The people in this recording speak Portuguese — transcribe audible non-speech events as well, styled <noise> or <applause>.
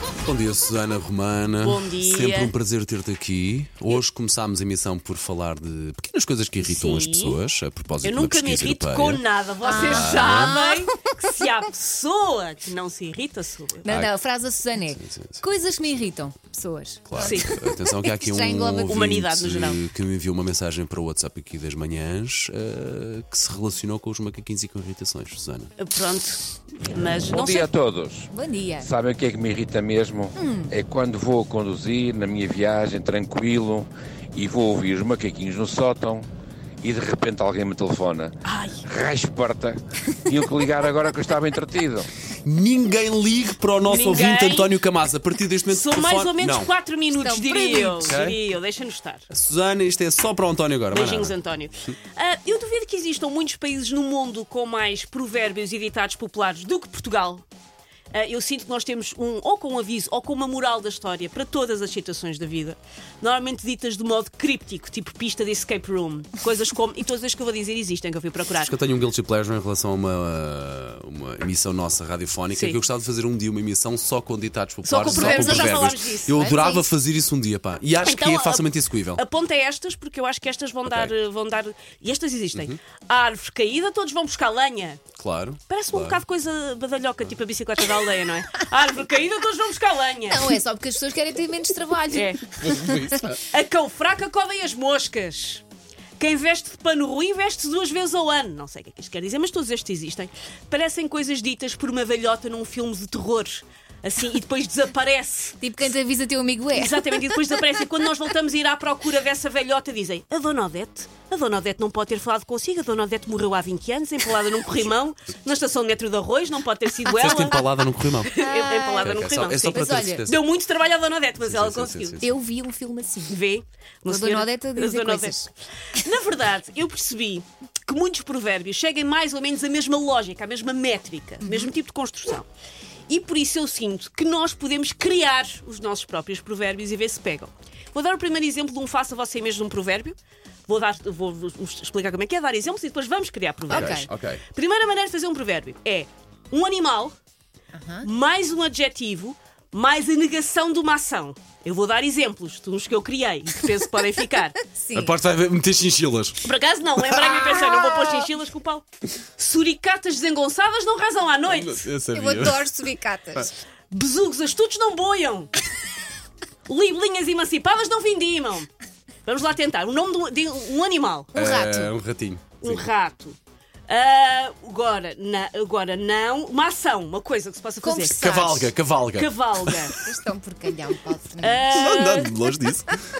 Bom dia, Susana Romana. Bom dia. Sempre um prazer ter-te aqui. Hoje começámos a emissão por falar de pequenas coisas que irritam Sim. as pessoas, a propósito Eu da nunca me pesquisa irrito com europeia. nada. Vocês sabem que se há pessoa que não se irrita, sou eu. Não, Ai. não, a frase da Susana é: sim, sim. coisas que me irritam, pessoas. Claro. Sim. Atenção que <laughs> há aqui um Isto já engloba tudo. ouvinte Humanidade no geral. que me enviou uma mensagem para o WhatsApp aqui das manhãs eh, que se relacionou com os macaquinhos e com irritações, Susana. Pronto. Mas Bom não dia sei. a todos. Bom dia. Sabem o que é que me irrita mesmo? Hum. É quando vou conduzir na minha viagem tranquilo e vou ouvir os macaquinhos no sótão e de repente alguém me telefona. Ai, Rasparta! Tive que ligar agora que eu estava entretido. Ninguém ligue para o nosso Ninguém. ouvinte António Camasa. A partir deste momento, são telefone- mais ou menos não. 4 minutos, Estão diria eu. proibidos. Ok. Diria eu, deixa-nos estar. Susana, isto é só para o António agora. mais Beijinhos, nada. António. Ah, eu duvido que existam muitos países no mundo com mais provérbios e ditados populares do que Portugal. Ah, eu sinto que nós temos um, ou com um aviso, ou com uma moral da história para todas as situações da vida. Normalmente ditas de modo críptico, tipo pista de escape room. Coisas como. E todas as que eu vou dizer existem, que eu fui procurar. Acho que eu tenho um guilty pleasure em relação a uma, uma emissão nossa radiofónica Sim. que eu gostava de fazer um dia uma emissão só com ditados Só com populares. provérbios, nós já falámos disso. Eu Vai, adorava vai. fazer isso um dia, pá. E acho que é Então, a- facilmente execuível. Aponta estas, porque eu acho que estas vão, dar, eh, vão dar. E estas existem. Uhum. A árvore caída, todos vão buscar lenha. Claro. Parece um claro. bocado coisa badalhoca, tipo a bicicleta da aldeia, não é? A árvore caída, todos vão buscar lenha. Não, é só porque as pessoas querem ter menos trabalho. É. a cão fraca codem as moscas. Quem veste de pano ruim veste duas vezes ao ano. Não sei o que é que isto quer dizer, mas todos estes existem. Parecem coisas ditas por uma velhota num filme de terror. Assim, e depois desaparece. Tipo, quem te avisa teu amigo é. Exatamente, e depois desaparece. E quando nós voltamos a ir à procura dessa velhota, dizem: A Dona Odete, a Dona Odete não pode ter falado consigo. A Dona Odete morreu há 20 anos, empalada num corrimão, na estação de metro de arroz, não pode ter sido ela. Disseste empalada no <laughs> corrimão. Em- Empalada num é só, corrimão. é só sim. para Mas ter olha, certeza. Deu muito trabalho à Dona Odete, mas Sim, ela sim, sim, conseguiu sim, sim. Eu vi um filme assim. vê. Uma A senhora- Dona Odete a dizer a Dona coisas. Odete. Na verdade, eu percebi que muitos provérbios seguem mais ou menos a mesma lógica, a mesma métrica, Uhum. o mesmo tipo de construção. E por isso eu sinto que nós podemos criar os nossos próprios provérbios e ver se pegam. Vou dar o primeiro exemplo de um faça você mesmo de um provérbio. Vou, dar, vou vou explicar como é que é dar exemplos e depois vamos criar provérbios. Ok. Ok. Primeira maneira de fazer um provérbio é um animal mais um adjetivo, mais a negação de uma ação. Eu vou dar exemplos de uns que eu criei e que penso que podem <laughs> ficar. Sim. Aposto que vai meter chinchilas. Por acaso não, lembrei-me e pensei, não vou pôr chinchilas com o pau. Suricatas desengonçadas não razão à noite. Eu sabia. Eu adoro subicatas. Besugos astutos não boiam. Libelinhas emancipadas não vindimam. Vamos lá tentar. O nome de um- de um animal. Um rato. É, um ratinho. Um rato. Ah, agora, na- agora não. Uma ação, uma coisa que se possa fazer. Conversar. Cavalga, cavalga. Cavalga. <laughs> Vocês estão por um calhão, Paulo Fernandes. Não, não, de longe disso.